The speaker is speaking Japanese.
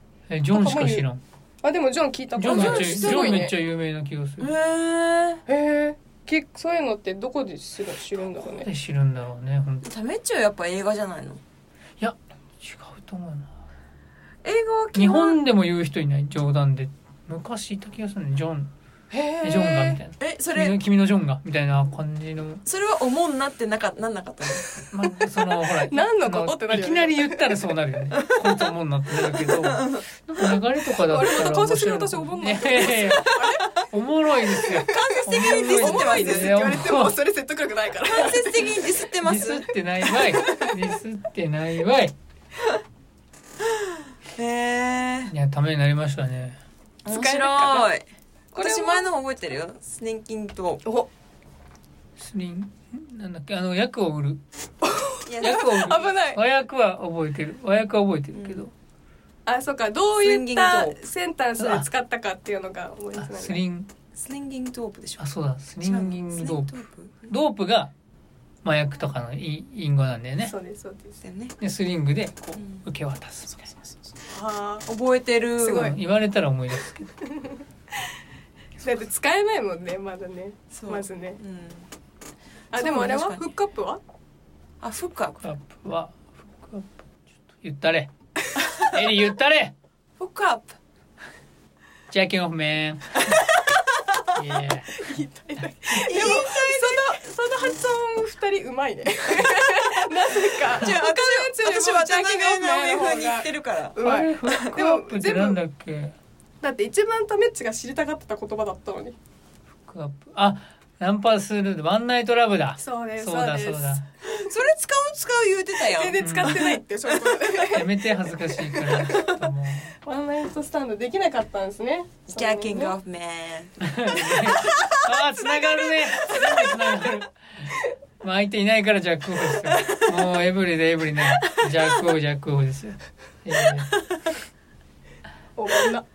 えジョンしか知らんあでもジョン聞いたこジとョンめっあちゃるジすョごンいめっねちゃ有名な気がするへへえけそういうのってどこで知る知るんだろうねで知るんだろうね本当えタメっちはやっぱ映画じゃないいのや違うと思うな映画は基日本でも言う人いない冗談で昔いた気がするねジョンへえジョンがみたいなえそ君のれ君のジョンがみたいな感じの、それは思んなってなかなんなかったのまあ、そ のほら何のことってなるいよきねなり言ったらそうなるよ ねこいつ思んなってなるけどなんか流れとかだったらあれまた間接的に私面白い思んなっていやいやいやおもろいですよ間接的におもろいデでィスすっててっ言言わわれれててももそれ説得力ないから間接的にディスってまディすスってないわいディスってないわいへえいやためになりましたね面使えるか白いこれは私前のも覚えてるよスネンキンとおスリンなんだっけあの薬を売るいや薬 を売る危ない和訳は覚えてる和訳は覚えてるけど、あそうかどういったスリンギングセンタンスで使ったかっていうのが思い出あせないスリンスリンギングドープでしょあそうだスリンギングドープ違うのスリングドープドープが麻薬とかのい隠語なんだよねそうですそうですだよねでスリングでこうんう受け渡すみたいああ覚えてるすごな、い言われたら思い出すけどだって使えないもんねまだねそうまずねうんあでもあれはそう確かフにックアップはあフックアップフックアップはフックアップちょっと言ったれエリー言ったれフックアップジャケンオフメ ンいやでもそのその発音二人うまい ねなぜか違う私私はジャケがオいう風に言ってるからうあまれいフックアップってなんだっけフッだって一番タメッチが知りたかった言葉だったのにクアップあナンパするワンナイトラブだそうですそうだそそううですだ それ使う使う言うてたやん全然使ってない ってそういうことでやめて恥ずかしいからちょっともうワンナイトスタンドできなかったんですねジャーキングオフフメああ、つながるね。つながる。まあ、相手いないからジャックオフですよ。もうエブリでエブリね。ジャックオフ、ジャックオフですよ。えーおもんな